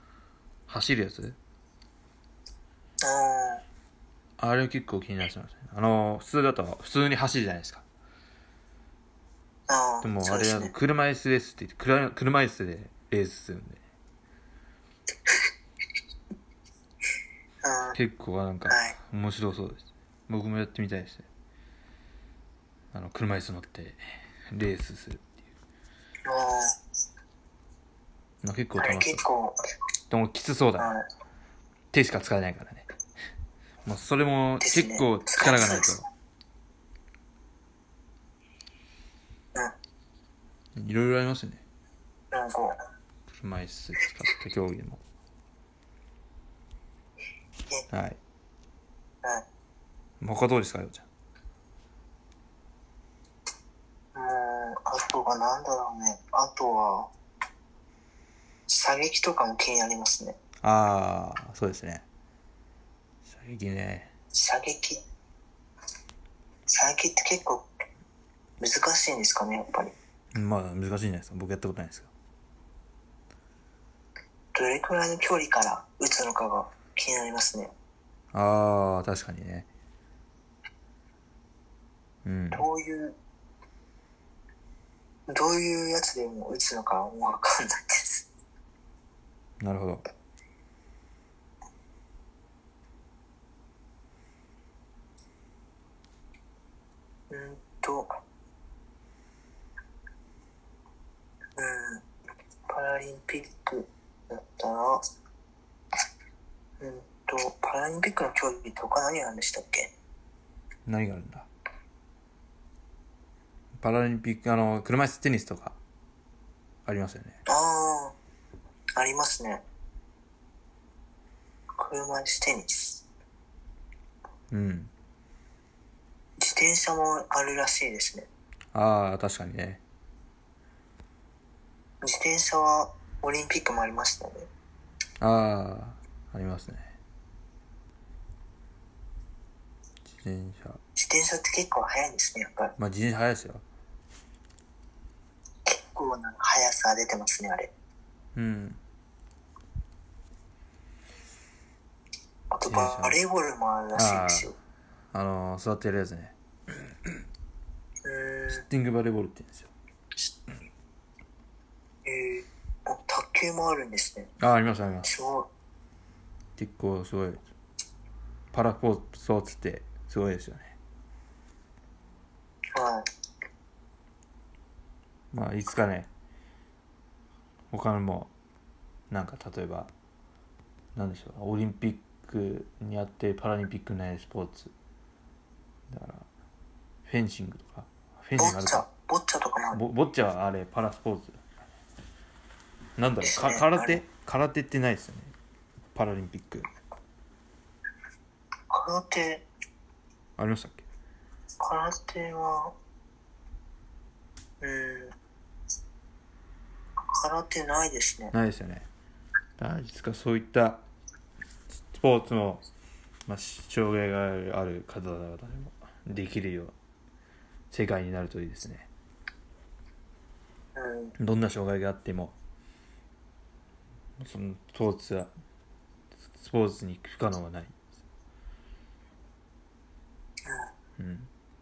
走るやつああれ結構気になってましたねあのー、普通だと普通に走るじゃないですかーあー、でもそあうでれすはね。車椅子レースって言って車車椅子でレースするんであー結構なんかはい面白そうです僕もやってみたいですねあの車椅子乗ってレースするっていあうの結構ーあれ楽し結構、そうでもきつそうだはねい。手しか使えないからねまあそれもですね結構力がないそううん。といろいろありますよねなんか、車椅子使った競技もはいはい。他どうですかようちゃんもう、あとはなんだろうね。あとは、射撃とかも気になりますね。ああそうですね射撃ね射撃。射撃って結構難しいんですかね、やっぱり。まあ難しいんじゃないですか僕やったことないですけどどれくらいの距離から撃つのかが気になりますね。ああ確かにねうんどういう、どういうやつでも撃つのかもうわかんないです。なるほどうーんと、うん、パラリンピックだったら、うーんと、パラリンピックの競技とか何なんでしたっけ何があるんだパラリンピックあの車椅子テニスとかありますよねああ、ありますね。車椅子テニス。うん自転車もあるらしいですね。ああ確かにね自転車はオリンピックもありましたね。ああありますね自転車自転車って結構速いんですね、やっぱり。まあ自転車速いですよ結構な速さ出てますね、あれ。うんあと自転車バレーボールもあるらしいんですよ。あの座ってやるやつねうーんシッティングバレーボールって言うんですよえー、あ卓球もあるんですね。ああありますありますすごい。結構すごいパラスポーツーツってすごいですよねはい。まあいつかね他のもなんか例えばなんでしょうオリンピックにあってパラリンピックにないスポーツだからフェンシングとかフェンボシングあッるチャか、ボッチャとかもある。ボボッチャはあれパラスポーツなんだろうかですね空あ手れ空手ってないですよねパラリンピック空手、ありましたっけ空手は、うーん。空手ないですね。ないですよねだからいつかそういったスポーツも、まあ、障害があるある方々でもできるような世界になるといいですねうん。どんな障害があってもそのスポーツはスポーツに不可能はないうん